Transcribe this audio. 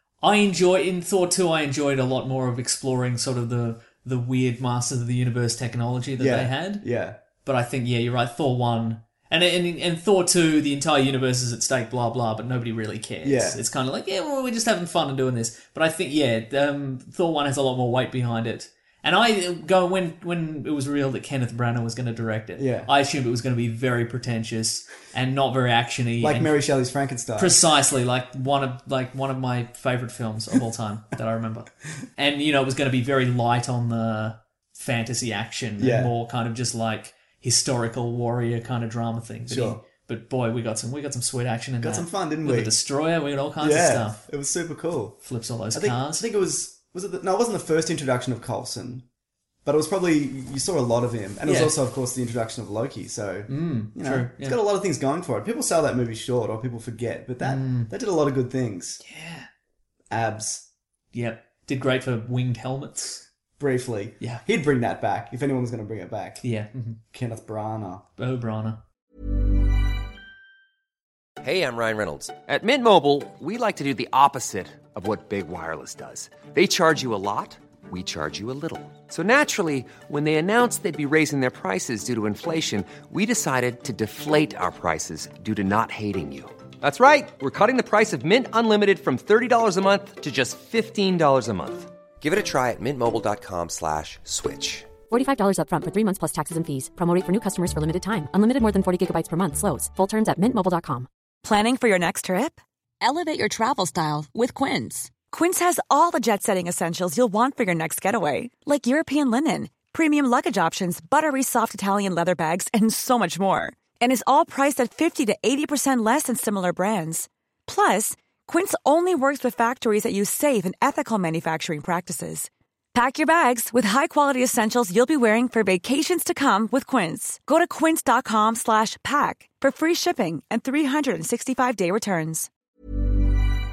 I enjoy in Thor two. I enjoyed a lot more of exploring sort of the the weird Masters of the Universe technology that yeah, they had. Yeah, But I think yeah, you're right. Thor one. And, and, and Thor 2, the entire universe is at stake, blah, blah, but nobody really cares. Yeah. It's kind of like, yeah, well, we're just having fun and doing this. But I think, yeah, um, Thor 1 has a lot more weight behind it. And I uh, go, when, when it was real that Kenneth Branagh was going to direct it, Yeah. I assumed it was going to be very pretentious and not very actiony. like and Mary Shelley's Frankenstein. Precisely, like one of like one of my favorite films of all time that I remember, and you know it was going to be very light on the fantasy action Yeah. and more kind of just like historical warrior kind of drama thing. But he- Sure. but boy, we got some we got some sweet action in Got that. some fun, didn't With we? the destroyer, we got all kinds yeah, of stuff. it was super cool. Flips all those I think cars. I think it was was it the, no, it wasn't the first introduction of Coulson, but it was probably you saw a lot of him, and it was Yeah. Mm, also, of course, the introduction of Loki. So you know, true, it's yeah. got a lot of things going for it. People sell that movie short, or people forget, but that that did a lot of good things. Mm. yeah. Abs, Yep. Did great for winged helmets. briefly, Yeah. he'd bring that back if anyone was going to bring it back. Yeah. Mm-hmm. Kenneth Branagh. Oh, Brana. Hey, I'm Ryan Reynolds. At Mint Mobile, we like to do the opposite of what Big Wireless does. They charge you a lot, we charge you a little. So naturally, when they announced they'd be raising their prices due to inflation, we decided to deflate our prices due to not hating you. That's right. We're cutting the price of Mint Unlimited from $30 a month to just $15 a month. Give it a try at mintmobile.com slash switch. $45 upfront for three months plus taxes and fees. Promo rate for new customers for limited time. Unlimited more than 40 gigabytes per month. Slows. Full terms at mintmobile.com. Planning for your next trip? Elevate your travel style with Quince. Quince has all the jet setting essentials you'll want for your next getaway, like European linen, premium luggage options, buttery soft Italian leather bags, and so much more. And is all priced at 50 to 80% less than similar brands. Plus, Quince only works with factories that use safe and ethical manufacturing practices. Pack your bags with high-quality essentials you'll be wearing for vacations to come with Quince. Go to quince.com slash pack for free shipping and 365-day returns.